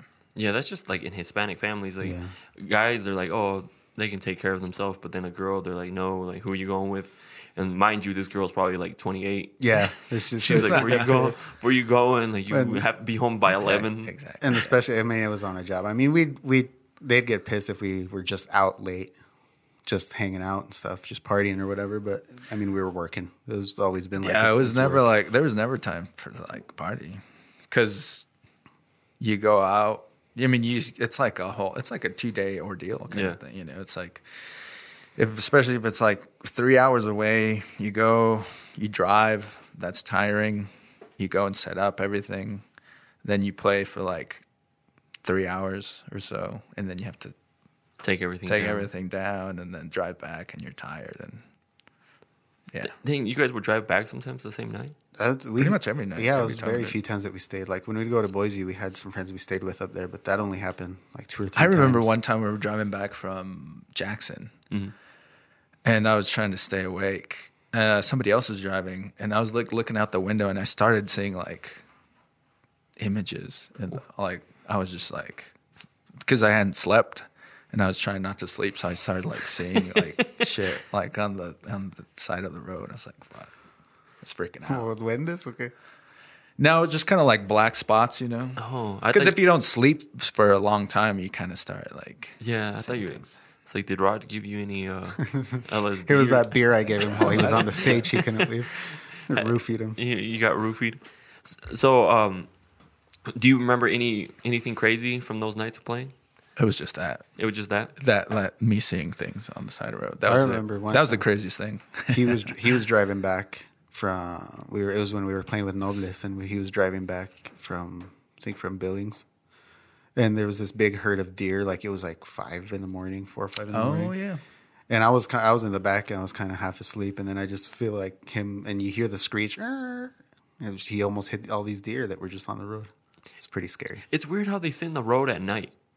Yeah, that's just like in Hispanic families. Like, Yeah. guys, they're like, oh, they can take care of themselves, but then a girl, they're like, no, like, who are you going with? And mind you, this girl's probably like 28. Yeah, it's just She's like, it's- where you going? Where you going? Like, you And- have to be home by eleven. Exactly. exactly. and especially I mean it was on a job. I mean we we they'd get pissed if we were just out late, just hanging out and stuff, just partying or whatever. But I mean we were working. It was always been like yeah, it's- it was it's never work. like there was never time for like party, because you go out. I mean, you it's like a whole it's like a two day ordeal kind Yeah. of thing. You know, it's like if especially if it's like three hours away, you go, you drive. That's tiring. You go and set up everything, then you play for like three hours or so, and then you have to Take everything. take down. everything down and then drive back, and you're tired and yeah. Dang, you guys would drive back sometimes the same night. That's- we- Pretty much every night, Yeah, it every was time very that- few times that we stayed. Like when we'd go to Boise, we had some friends we stayed with up there, but that only happened like two or three. I remember times. one time we were driving back from Jackson, and I was trying to stay awake. Uh, somebody else was driving, and I was like looking out the window, and I started seeing like images, and like I was just like, because I hadn't slept, and I was trying not to sleep, so I started like seeing like shit like on the on the side of the road. I was like, fuck, it's freaking out. Oh, when this okay. No, it's just kind of like black spots, you know. Oh, I Because thought- if you don't sleep for a long time, you kind of start like Yeah, I thought you. It's like, did Rod give you any uh, LSD? Here was or- that beer I gave him while he was on the stage. He couldn't leave. Roofied him. You, you got roofied. S- So, um, do you remember any anything crazy from those nights of playing? it was just that. It was just that. that like me seeing things on the side of the road. That I was remember the, one that was the time- craziest thing. he was he was driving back from we were it was when we were playing with Nobles and we, he was driving back from I think from Billings, and there was this big herd of deer. Like it was like five in the morning, four or five in the morning. Oh, yeah, And I was ki- I was in the back and I was kind of half asleep, and then I just feel like him and you hear the screech. "Arr!" And he almost hit all these deer that were just on the road. It's pretty scary. It's weird how they sit in the road at night.